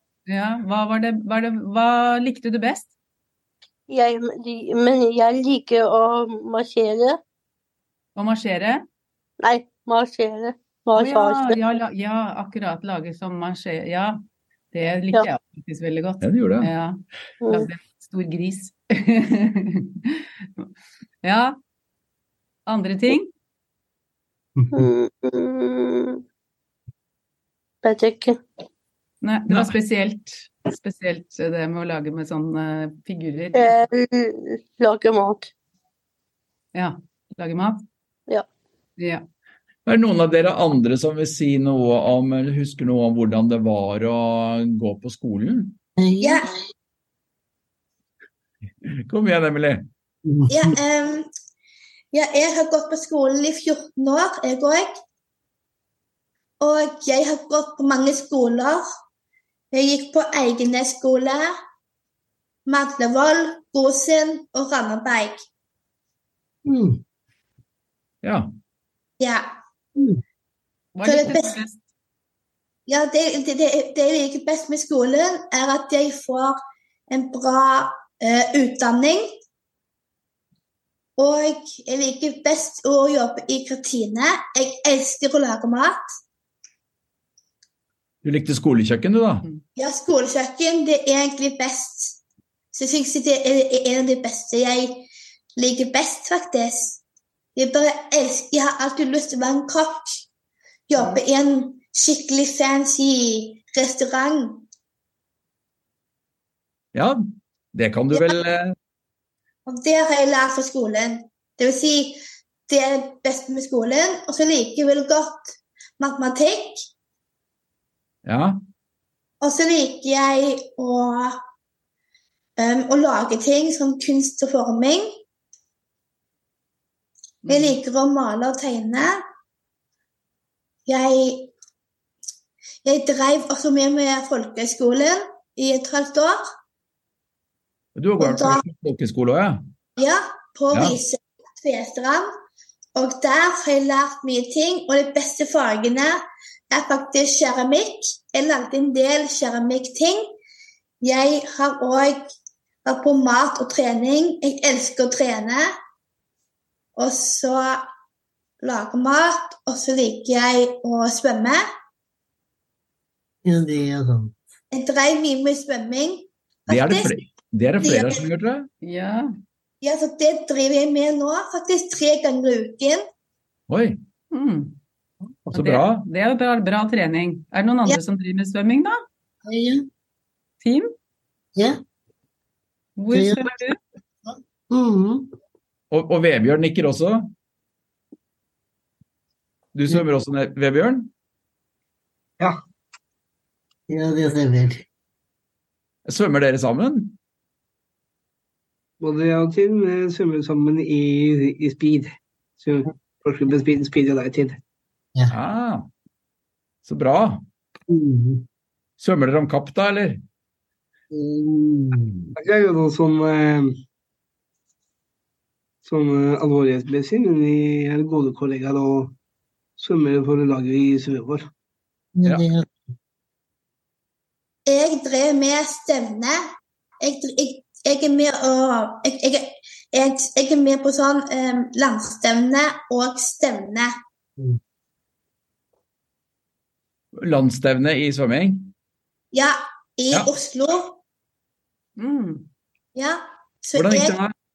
Ja. Hva, var det, var det, hva likte du best? Jeg, de- men jeg liker å marsjere. Å marsjere? Nei, marsjere. Å ja, Marsjasje. ja, la- ja, akkurat. Lage som marsjere. Ja. Det likte jeg faktisk veldig godt. Ja, det gjorde det. Ja. Mm. Lagde en stor gris. ja. Andre ting? Mm, mm. Vet jeg ikke. Nei, det var Nei. spesielt. Spesielt det med å lage med sånne figurer. Eh, l- Lage mat. Ja. Lage mat. Ja. Ja. Er det noen av dere andre som vil si noe om, eller husker noe om hvordan det var å gå på skolen? Ja, Kom igjen, Emily. ja, em, ja, jeg har gått på skolen i 14 år, jeg òg. Og jeg har gått på mange skoler. Jeg gikk på Eigenes skole, Madlevoll, Gosen og Randaberg. Mm. Ja. Ja. Hva Så det likte du best? Ja, det, det, det, det jeg liker best med skolen, er at jeg får en bra eh, utdanning. Og jeg liker best å jobbe i kantine. Jeg elsker å lage mat. Du likte skolekjøkken, du da? Ja, skolekjøkken det er egentlig best. Så jeg syns det er er en av de beste jeg liker best, faktisk. Jeg bare elsker Jeg har alltid lyst til å være en kokk. Jobbe i en skikkelig fancy restaurant. Ja, det kan du Ja. vel eh, Og det har jeg lært fra skolen. Det vil si, det er det beste med skolen. Og så liker jeg veldig godt matematikk. Ja. Og så liker jeg å, øhm, å lage ting som kunst og forming. Jeg Mm. liker å male og tegne. Jeg, jeg drev også med med folkehøyskolen i et halvt år. Du har gått Og på folkeskole òg, ja? Ja, på Ja. Risør Tvestrand. Og der har jeg lært mye ting. Og de beste fagene er faktisk keramikk. Jeg lagde en del keramikkting. Jeg har òg vært på mat og trening. Jeg elsker å trene. Og så lage mat. Og så liker jeg å svømme. Ja, det er sånn. Jeg drev mye med svømming. Det er det Faktisk. flere, det er det flere som gjør, tror jeg. Ja. Ja, for det driver jeg med nå, faktisk tre ganger i uken. Oi, Mm. så Det- bra. Det er jo bra, bra trening. Er det noen andre Ja. som driver med svømming, da? Ja. Team? ja. Hvor Ja. svømmer du? Mm. Og, og Vebjørn nikker også. Du svømmer også, ned- Vebjørn? ja, det stemmer. Svømmer dere sammen? Både jeg og Tim eh, svømmer sammen i, i speed. Så Sportsklubben Speed speeder deg til. Ja. Ah, Så bra. Mm. Svømmer dere om kapp da, eller? Mm. Jeg gjør noe sånn, eh, sånn eh, alvorlighetsmessig, men vi er gode kollegaer og svømmer for laget vi svømmer for. Ja. Ja. det er- Jeg drev med stevne. Jeg, jeg, jeg er med å jeg, jeg, jeg, jeg er med på sånn um, landstevne og stevne. Landsstevne i svømming? Ja, i Ja. Oslo. Mm. Ja. Så Hvordan gikk jeg, det da?